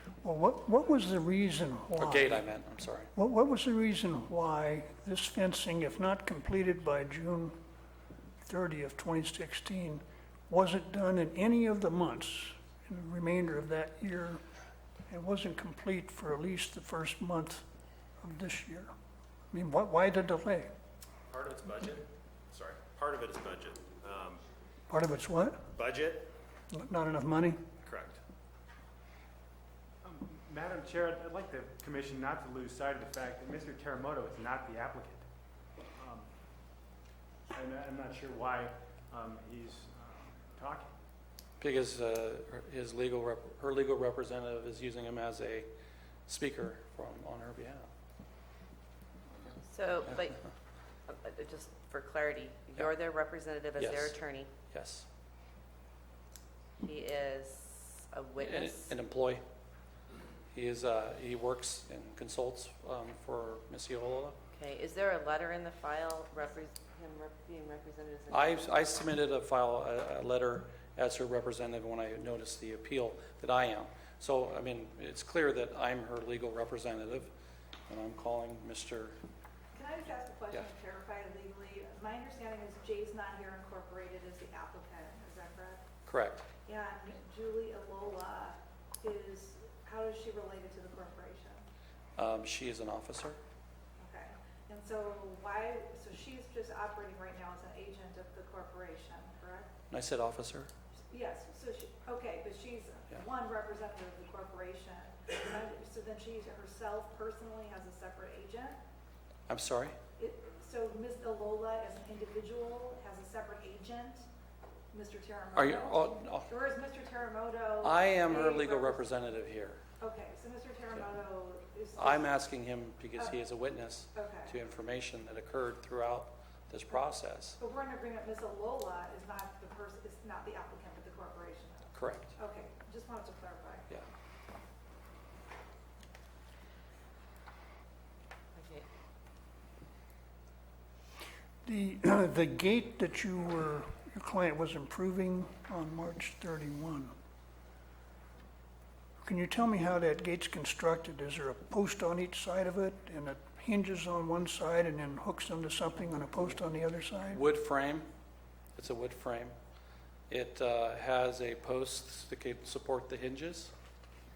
Well, what, what was the reason Or why? gate, I meant, I'm sorry. What, what was the reason why this fencing, if not completed by June 30 of 2016, wasn't done in any of the months in the remainder of that year? and wasn't complete for at least the first month of this year? I mean, why, why the delay? Part of it's budget, sorry, part of it is budget. Um, Part of it's what? Budget, Not enough money? correct. Um, Madam Chair, I'd- I'd like the commission not to lose sight of the fact that Mr. Teramoto is not the applicant. Um, And I- I'm not sure why um, he's um, talking. Because uh, her- his legal, rep- her legal representative is using him as a speaker from, on her behalf. So, but, uh, uh, just for clarity, Yeah. you're their representative as their Yes. attorney. Yes. He is a witness. An employee. He is, uh, he works and consults um, for Ms. Iola. Okay, is there a letter in the file repres, him rep- being represented as an I I submitted a file, a- a letter as her representative when I noticed the appeal that I am. So, I mean, it's clear that I'm her legal representative, and I'm calling Mr., Can I just ask a question Yeah. to clarify legally? My understanding is Jay's Not Here Incorporated is the applicant, is that correct? correct, And Julie Alola is, how is she related to the corporation? Um, she is an officer. Okay. And so why, so she's just operating right now as an agent of the corporation, correct? And I said officer? Yes, so she, okay, but she's Yeah. one representative of the corporation. So then she herself personally has a separate agent? I'm sorry? It- So Ms. Alola as an individual has a separate agent, Mr. Teramoto? Are you, oh, no. Or is Mr. Teramoto? I am her a legal rep- representative here. Okay, so Mr. Teramoto is. I'm asking him because he is a witness to Okay, information that occurred throughout this process. but we're in agreement, Ms. Alola is not the person, is not the applicant, but the corporation. Correct, Okay, just wanted to clarify. yeah. Okay. The, the gate that you were, your client was improving on March 31. Can you tell me how that gate's constructed? Is there a post on each side of it and it hinges on one side and then hooks onto something on a post on the other side? Wood frame, it's a wood frame. It uh, has a post that can support the hinges,